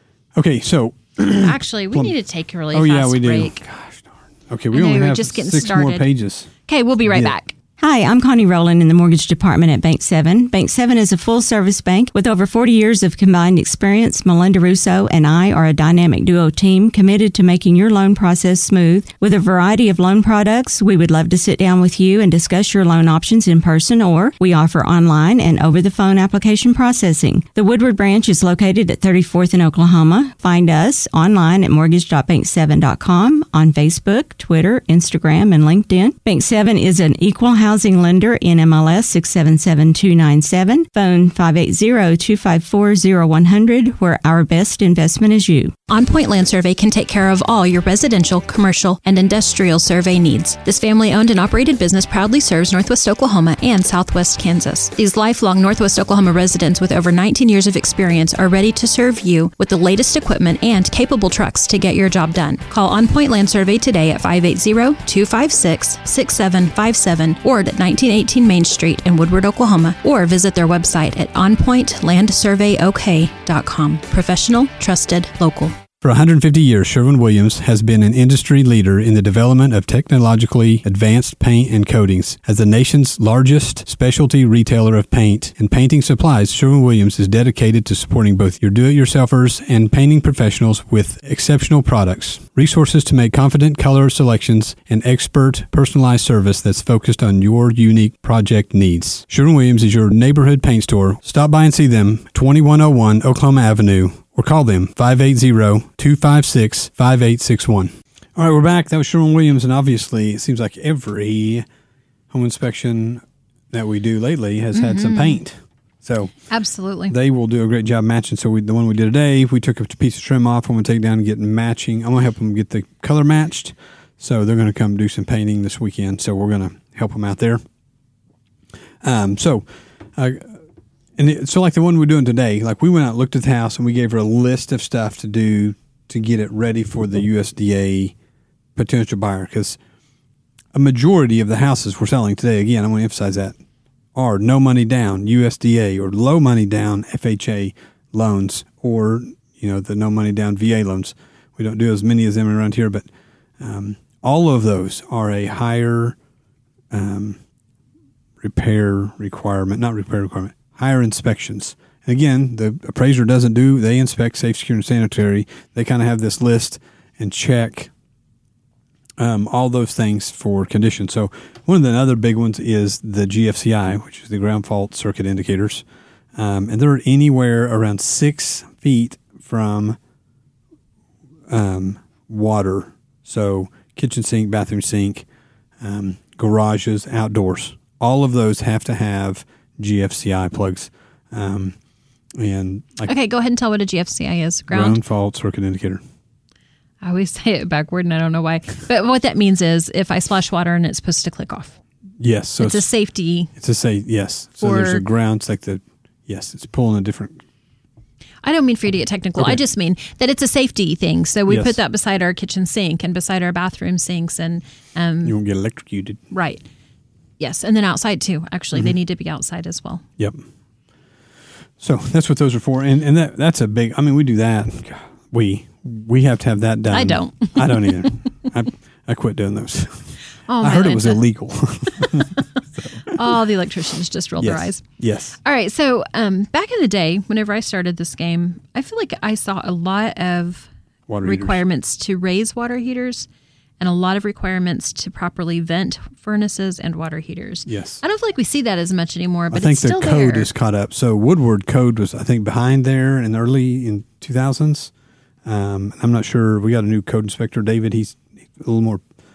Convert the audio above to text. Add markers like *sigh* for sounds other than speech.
Okay, so *clears throat* Actually, we need to take a really oh fast yeah, we do. break. Gosh darn. Okay, we I know, only we're have just getting six more started. pages. Okay, we'll be right Yeah. back. Hi, I'm Connie Rowland in the mortgage department at Bank 7. Bank 7 is a full service bank with over 40 years of combined experience. Melinda Russo and I are a dynamic duo team committed to making your loan process smooth. With a variety of loan products, we would love to sit down with you and discuss your loan options in person or we offer online and over the phone application processing. The Woodward branch is located at 34th in Oklahoma. Find us online at mortgage.bank7.com on Facebook, Twitter, Instagram, and LinkedIn. Bank 7 is an equal housing lender in MLS 677297, phone 580-254-0100, where our best investment is you. On Point Land Survey can take care of all your residential, commercial, and industrial survey needs. This family owned and operated business proudly serves Northwest Oklahoma and Southwest Kansas. These lifelong Northwest Oklahoma residents with over 19 years of experience are ready to serve you with the latest equipment and capable trucks to get your job done. Call On Point Land Survey today at 580 256 6757 at 1918 Main Street in Woodward, Oklahoma, or visit their website at onpointlandsurveyok.com. Professional, trusted, local. For 150 years, Sherwin Williams has been an industry leader in the development of technologically advanced paint and coatings. As the nation's largest specialty retailer of paint and painting supplies, Sherwin Williams is dedicated to supporting both your do-it-yourselfers and painting professionals with exceptional products, resources to make confident color selections, and expert personalized service that's focused on your unique project needs. Sherwin Williams is your neighborhood paint store. Stop by and see them, 2101 Oklahoma Avenue, or call them 580-256-5861. All right, we're back. That was Sherwin Williams, and obviously it seems like every home inspection that we do lately has had some paint. So Absolutely. they will do a great job matching. So we, the one we did today, we took a piece of trim off. I'm going to take down and get matching. I'm going to help them get the color matched. So they're going to come do some painting this weekend. So we're going to help them out there. Um, so, uh, and so like the one we're doing today, like we went out, looked at the house, and we gave her a list of stuff to do to get it ready for the USDA potential buyer. Because a majority of the houses we're selling today, again, I'm going to emphasize that, are no money down USDA or low money down FHA loans or you know the no money down VA loans. We don't do as many as them around here, but um, all of those are a higher um, repair requirement, not repair requirement, higher inspections. Again, the appraiser doesn't do, they inspect safe, secure, and sanitary. They kind of have this list and check um, all those things for condition. So, one of the other big ones is the GFCI, which is the ground fault circuit indicators. Um, and they're anywhere around six feet from um, water. So, kitchen sink, bathroom sink, um, garages, outdoors. All of those have to have GFCI plugs. Um, and like Okay, go ahead and tell what a GFCI is. Ground. ground fault circuit indicator. I always *laughs* say it backward, and I don't know why. But what that means is if I splash water and it's supposed to click off, Yes. So it's a safety. It's a say yes. So there's a ground. It's like the yes. It's pulling a different. I don't mean for you to get technical. I just mean that it's a safety thing. So we Yes. put that beside our kitchen sink and beside our bathroom sinks, and um, You won't get electrocuted. right. Yes, and then outside too. Actually, Mm-hmm. they need to be outside as well. Yep. So that's what those are for, and and that that's a big. I mean, we do that. We we have to have that done. I don't. I don't either. *laughs* I I quit doing those. Oh, I heard it was illegal. *laughs* All the electricians just rolled their eyes. yes. Yes. All right. So um, back in the day, whenever I started this game, I feel like I saw a lot of Water heaters. requirements to raise water heaters and a lot of requirements to properly vent furnaces and water heaters. Yes. I don't feel like we see that as much anymore, but I think the code there. is caught up. So Woodward code was, I think, behind there in the early in 2000s. Um, I'm not sure. We got a new code inspector, David. He's a little more